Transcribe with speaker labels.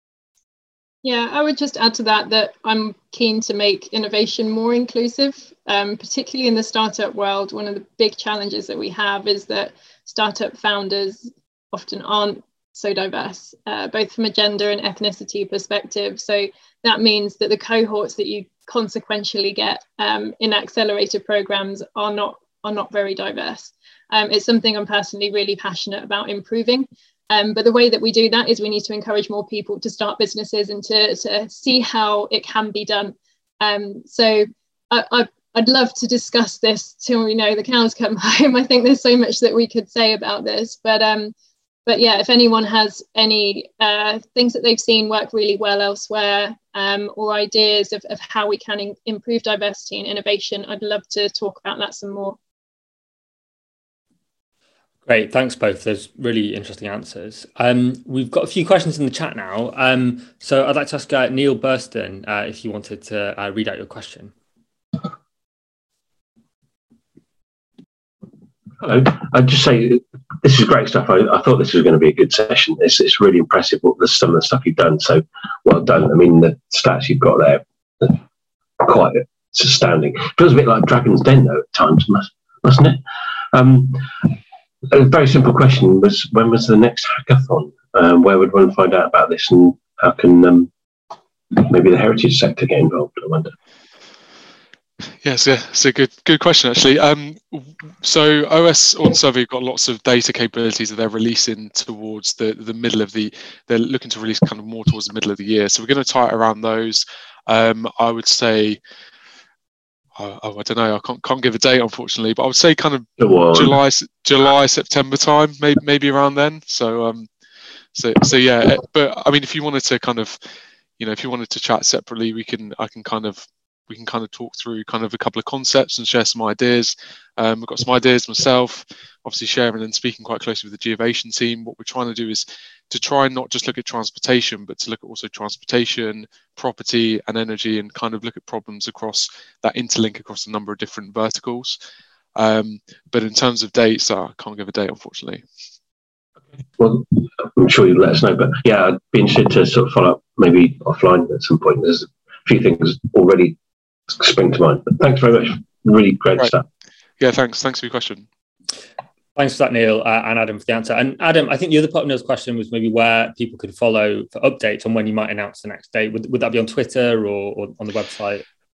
Speaker 1: Yeah, I would just add to that that I'm keen to make innovation more inclusive, um, particularly in the startup world. One of the big challenges that we have is that startup founders often aren't so diverse, uh, both from a gender and ethnicity perspective. So that means that the cohorts that you consequentially get um, in accelerator programs are not are not very diverse. Um, it's something I'm personally really passionate about improving. Um, but the way that we do that is we need to encourage more people to start businesses and to, to see how it can be done. Um, so I, I, would love to discuss this till you know the cows come home. I think there's so much that we could say about this, but um, but yeah, if anyone has any uh, things that they've seen work really well elsewhere um, or ideas of, of how we can in- improve diversity and innovation, I'd love to talk about that some more.
Speaker 2: Great, thanks both. Those really interesting answers. Um, we've got a few questions in the chat now. Um, so I'd like to ask uh, Neil Burston uh, if you wanted to uh, read out your question.
Speaker 3: Hello. I'd just say this is great stuff. I, I, thought this was going to be a good session. It's, it's really impressive what the, some of the stuff you've done. So well done. I mean, the stats you've got there are quite astounding. Feels a bit like Dragon's Den though at times, mustn't it? Um, a very simple question was when was the next hackathon? Um, where would one find out about this, and how can um, maybe the heritage sector get involved? I wonder.
Speaker 4: Yes, yeah, it's a good good question actually. Um, so OS Ordnance Survey got lots of data capabilities that they're releasing towards the the middle of the. They're looking to release kind of more towards the middle of the year. So we're going to tie it around those. Um, I would say oh, I don't know. I can't, can't give a date, unfortunately, but I would say kind of July, July, September time, maybe maybe around then. So, um, so so yeah. But I mean, if you wanted to kind of, you know, if you wanted to chat separately, we can. I can kind of we can kind of talk through kind of a couple of concepts and share some ideas. Um, I've got some ideas myself, obviously sharing and speaking quite closely with the Geovation team. What we're trying to do is to try and not just look at transportation, but to look at also transportation, property, and energy, and kind of look at problems across that interlink across a number of different verticals. Um, but in terms of dates, I can't give a date, unfortunately.
Speaker 3: Well, I'm sure you'll let us know. But yeah, I'd be interested to sort of follow up maybe offline at some point. There's a few things already spring to mind. But thanks very much. Really great right. stuff.
Speaker 4: Yeah, thanks. Thanks for your question.
Speaker 2: Thanks for that, Neil uh, and Adam, for the answer. And Adam, I think the other part of Neil's question was maybe where people could follow for updates on when you might announce the next date. Would, would that be on Twitter or, or on the website?